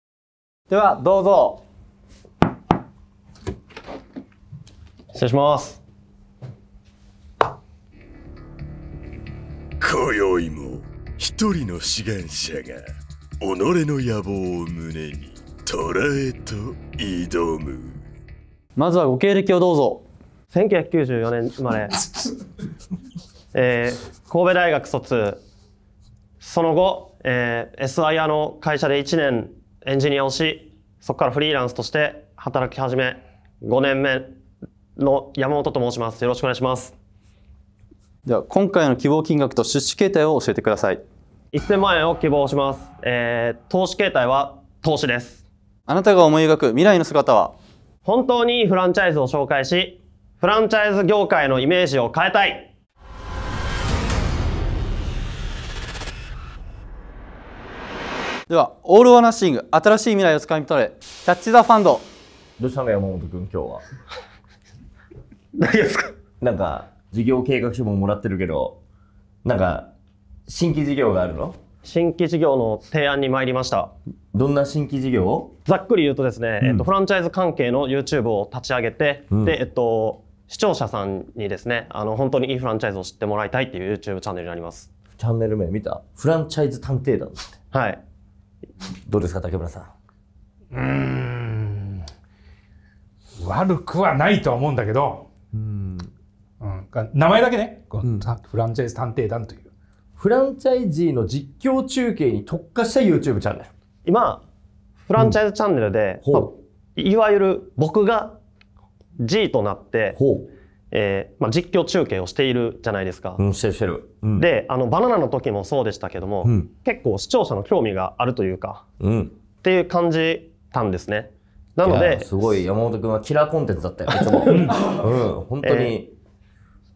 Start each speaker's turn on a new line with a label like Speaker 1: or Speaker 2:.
Speaker 1: ではどうぞ。失礼します。
Speaker 2: 今宵も一人の志願者が己の野望を胸に虎へと挑む。
Speaker 1: まずはご経歴をどうぞ。1994年生まれ。えー、神戸大学卒。その後、えー、SIR の会社で1年エンジニアをしそこからフリーランスとして働き始め5年目の山本と申します。よろしくお願いします。
Speaker 3: では今回の希望金額と出資形態を教えてください。
Speaker 1: 1000万円を希望します、えー、投資形態は投資です。
Speaker 3: あなたが思い描く未来の姿は？
Speaker 1: 本当にいいフランチャイズを紹介しフランチャイズ業界のイメージを変えたい
Speaker 3: ではオール・オア・ナッシング新しい未来をつかみ取れ。キャッチ・ザ・ファンド。
Speaker 4: どうしたの山本君今日は。
Speaker 1: 何ですか？
Speaker 4: なんか事業計画書ももらってるけどなんか新規事業があるの？
Speaker 1: 新規事業の提案に参りました。
Speaker 4: どんな新規事業
Speaker 1: ざっくり言うとですね、えっと、フランチャイズ関係の YouTube を立ち上げて、
Speaker 4: うん。
Speaker 1: で、えっと、視聴者さんにですねあの本当にいいフランチャイズを知ってもらいたいっていう YouTube チャンネルになります。
Speaker 4: チャンネル名見た？フランチャイズ探偵団って。
Speaker 1: はい
Speaker 4: どうですか竹村さん？
Speaker 5: うーん。悪くはないとは思うんだけど、うん。名前だけね、このフランチャイズ探偵団という。
Speaker 4: フランチャイジーの実況中継に特化した YouTube チャンネル。
Speaker 1: 今フランチャイズチャンネルで、
Speaker 4: ほう。
Speaker 1: まあいわゆる僕が G となって、
Speaker 4: ほ
Speaker 1: えーまあ、実況中継をしているじゃないですか、
Speaker 4: ううんしてるしてる。うん。
Speaker 1: であのバナナの時もそうでしたけども、
Speaker 4: うん。
Speaker 1: 結構視聴者の興味があるというか
Speaker 4: うん。
Speaker 1: っていう感じたんですね。なのです
Speaker 4: ごい。山本君はキラーコンテンツだったよ。いつも。うん。本当に